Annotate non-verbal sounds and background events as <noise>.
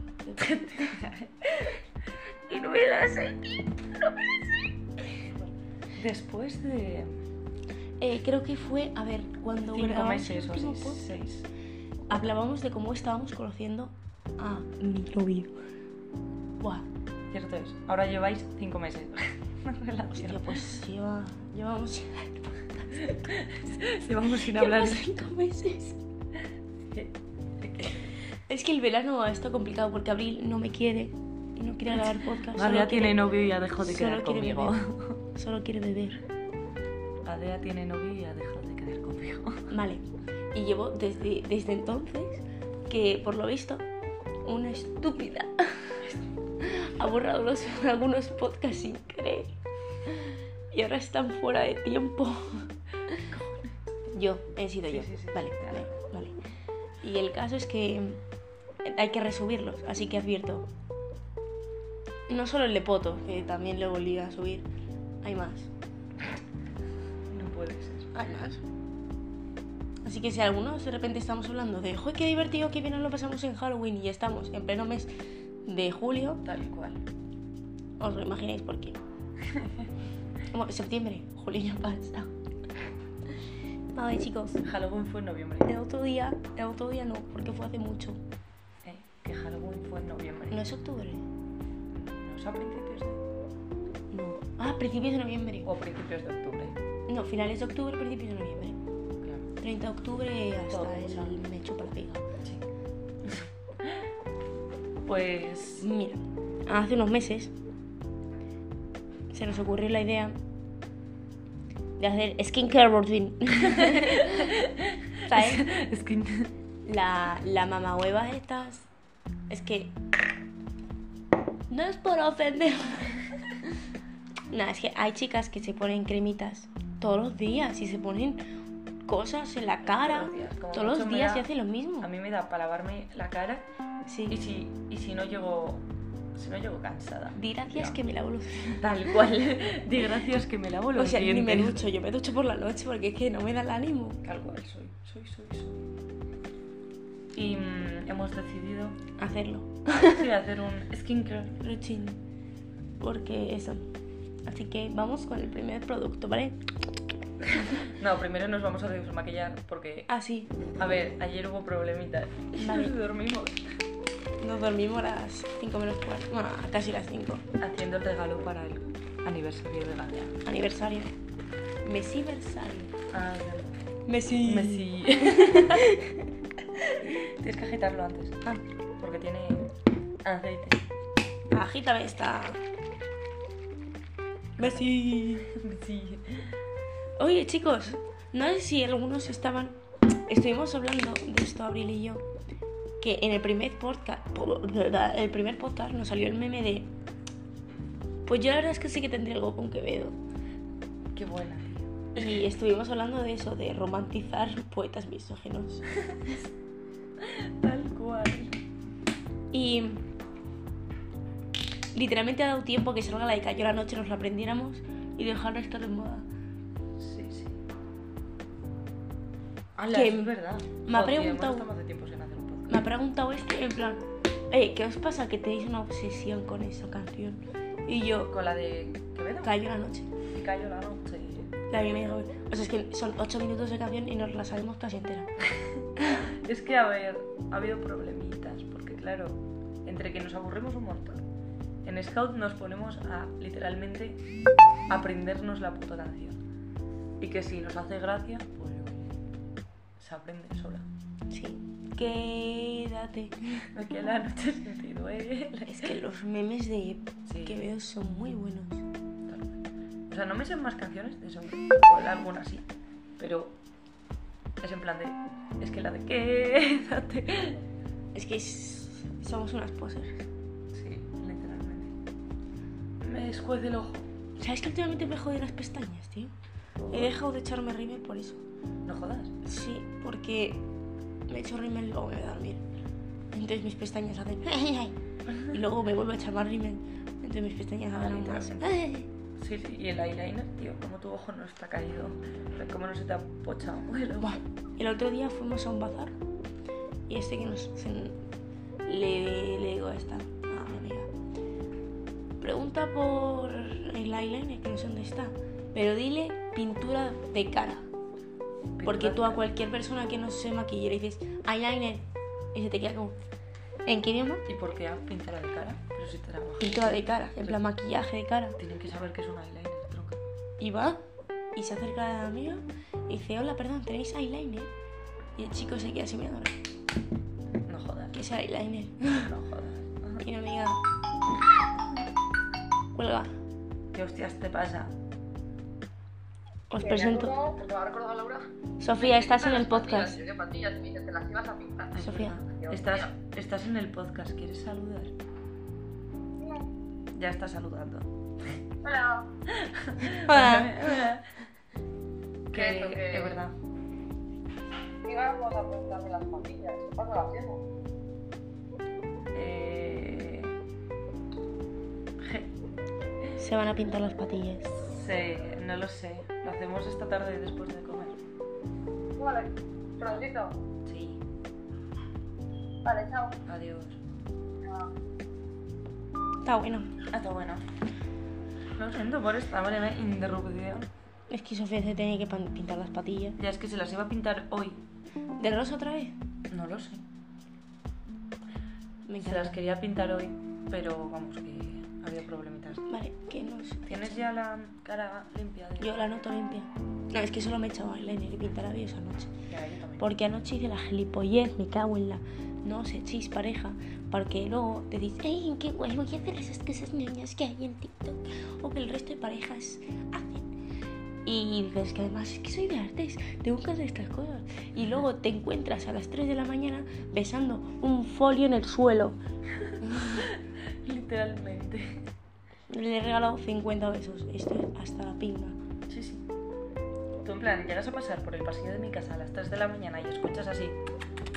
Y no me la sé, no me la sé. Después de Eh, creo que fue, a ver, cuando cinco grabamos meses el o último así, podcast, seis. hablábamos de cómo estábamos conociendo a mi novio. Buah, Cierto es. Ahora lleváis cinco meses. <laughs> Una relación. hostia, <laughs> pues lleva, llevamos Llevamos sin hablar. llevamos cinco meses. Es que el verano está complicado porque Abril no me quiere y no quiere grabar podcast. Gadea solo quiere- tiene novio y ya dejó de solo quedar quiere conmigo. beber, Solo quiere beber. Gadea tiene novio y ya dejó de quedar conmigo. Vale. Y llevo desde, desde entonces que, por lo visto, una estúpida <laughs> ha borrado los- algunos podcasts sin querer. Y ahora están fuera de tiempo. Yo, he sido Sí, yo. sí, sí, vale, sí, claro. vale, vale. Y el caso es que hay que resubirlos, así que advierto. No solo el de Poto, que también lo volví a subir. Hay más. <laughs> No puede ser. Además. Así que si algunos de repente estamos hablando de, ¡joder, qué divertido, que bien nos lo pasamos en Halloween! Y ya estamos en pleno mes de julio, Tal cual. os lo imagináis por <laughs> qué. Bueno, septiembre, julio ya pasa. Vale, chicos, Halloween fue en noviembre. el otro día, el otro día no, porque fue hace mucho. Eh, que Halloween fue en noviembre. ¿No es octubre? No, es a principios de... No. Ah, principios de noviembre. O principios de octubre. No, finales de octubre, principios de noviembre. Claro. 30 de octubre Todo, hasta el claro. me chupa la pega. Sí. <laughs> <laughs> pues... Mira, hace unos meses se nos ocurrió la idea de hacer skincare <laughs> routine. ¿Sabes? Es que... La, la mamahuevas estas. Es que. No es por ofender. Nada, es que hay chicas que se ponen cremitas todos los días y se ponen cosas en la cara. Todos los días, como Todos los mucho me días da- y hacen lo mismo. A mí me da para lavarme la cara Sí. y si, y si no llego... Si no llego cansada. Di gracias Ya. que me lavo los Tal <laughs> cual. Di gracias que me lavo los O sea, ni dientes. me ducho, yo me ducho por la noche porque es que no me da el ánimo. Tal cual, soy, soy, soy, soy. Y mm, hemos decidido <laughs> Hacerlo. sí, hacer un skincare. Routine. Porque eso. Así que vamos con el primer producto, ¿vale? No, primero nos vamos a desmaquillar porque... Así. A ver, ayer hubo problemitas. <laughs> Vale. Nos dormimos Nos dormimos a las 5 menos cuarto. Bueno, a casi las 5. haciendo el regalo para el aniversario de Gaia. Aniversario. Mesiversario. Ah, Messi. Messi. <laughs> Tienes que agitarlo antes Ah, porque tiene aceite. agítame esta. Messi. Sí. Oye, chicos, no sé si algunos estaban. Estuvimos hablando de esto, Abril y yo. Que en el primer podcast. El primer podcast nos salió el meme de. Pues yo la verdad es que sí que tendría algo con Quevedo. Qué buena. Y estuvimos hablando de eso, de romantizar poetas misógenos. Tal cual. Y. Literalmente ha dado tiempo que salga la de Cayó la noche, nos la aprendiéramos y dejarla estar en moda. Sí, sí. Que Ah, es verdad. me ha Joder, preguntado- hemos estado hace tiempo sin hacer un podcast. Me ha preguntado este en plan, "Eh, ¿qué os pasa que tenéis una obsesión con esa canción? Y yo, Con la de Quevedo. cayó la noche. Y Cayó la noche. La vi y me dijo, o sea, es que son 8 minutos de canción y nos la sabemos casi entera. Es que, a ver, ha habido problemitas. Porque, claro, entre que nos aburrimos un montón, en Scout nos ponemos a literalmente aprendernos la puta canción. Y que si nos hace gracia, pues oye, se aprende sola. <laughs> Sí. Quédate. Aquí a la noche se te duele. Es que los memes de Sí. Quevedo son muy buenos. Tal cual. O sea, no me sé más canciones de eso. alguna sí. Pero es en plan de. Es que la de <laughs> quédate. Es que es- somos unas poses. Sí, literalmente. Me escuece el ojo. ¿Sabes que últimamente me he jodido las pestañas, tío? He dejado de echarme rímel por eso. No jodas. Sí, porque me echo rímel y luego me voy a dormir. Entonces mis pestañas <laughs> hacen... Y luego me vuelvo a echar más rímel. Entonces mis pestañas Ah, hacen aún más. literalmente. <laughs> Sí, sí, y el eyeliner, tío, como tu ojo no está caído, como no se te ha pochado. <laughs> Bueno, Buah, El otro día fuimos a un bazar y este que nos. se- le, le digo a esta, a mi amiga. Pregunta por el eyeliner, que no sé dónde está. Pero dile pintura de cara. Porque tú a cualquier persona que no se maquille le dices eyeliner y se te queda como. ¿En qué idioma? ¿Y por qué pintar de cara? Pero si trabajas. Pintura de cara, en plan maquillaje de cara. Tienen que saber que es un eyeliner, tronca. Y va y se acerca a la amiga y dice, hola, perdón, ¿tenéis eyeliner? Y el chico se queda así mirándole, No jodas. ¿qué es eyeliner? <laughs> No <laughs> jodas. Y mi amiga cuelga, ¿Qué hostias te pasa? os presento. Porque me pues ha recordado Laura. Sofía, estás en el Patillas, <laughs> podcast. yo qué patillas, me dice, te las ibas a pintar. Ay, Sofía. perdona. Estás, estás en el podcast, ¿quieres saludar? Ya está saludando. Hola. Hola. Ah. <laughs> Que Eso, que- es verdad. Íbamos a pintarme las patillas. ¿Cuándo las hacemos? Eh, je- Se van a pintar las patillas. se- no lo sé. Lo hacemos esta tarde después de comer. Vale. Prontito. Sí. Vale, chao. Adiós. Está bueno. Hasta Ah, bueno. Lo siento por esta breve interrupción. Es que Sofía se tenía que pan- pintar las patillas. Ya es que se las iba a pintar hoy. ¿De rosa otra vez? No lo sé. Me Se las encanta. quería pintar hoy, pero vamos, que había problemitas. Vale, que nos... ¿Tienes ya la cara limpia? De... Yo la noto limpia. No, es que solo me he echado eyeliner y pintalabios anoche. Ya, yo también. Porque anoche hice la gilipollez, me cago en la. No os echéis pareja, porque luego decís, ¡ay, qué guay! Voy a hacer esas cosas niñas que hay en TikTok o que el resto de parejas hacen. Y dices que además es que soy de artes, tengo que hacer estas cosas. Y luego te encuentras a las 3 de la mañana besando un folio en el suelo. Literalmente. Le he regalado 50 besos, estoy hasta la pinga. Sí, sí. Tú en plan, llegas a pasar por el pasillo de mi casa a las 3 de la mañana y escuchas <laughs> así.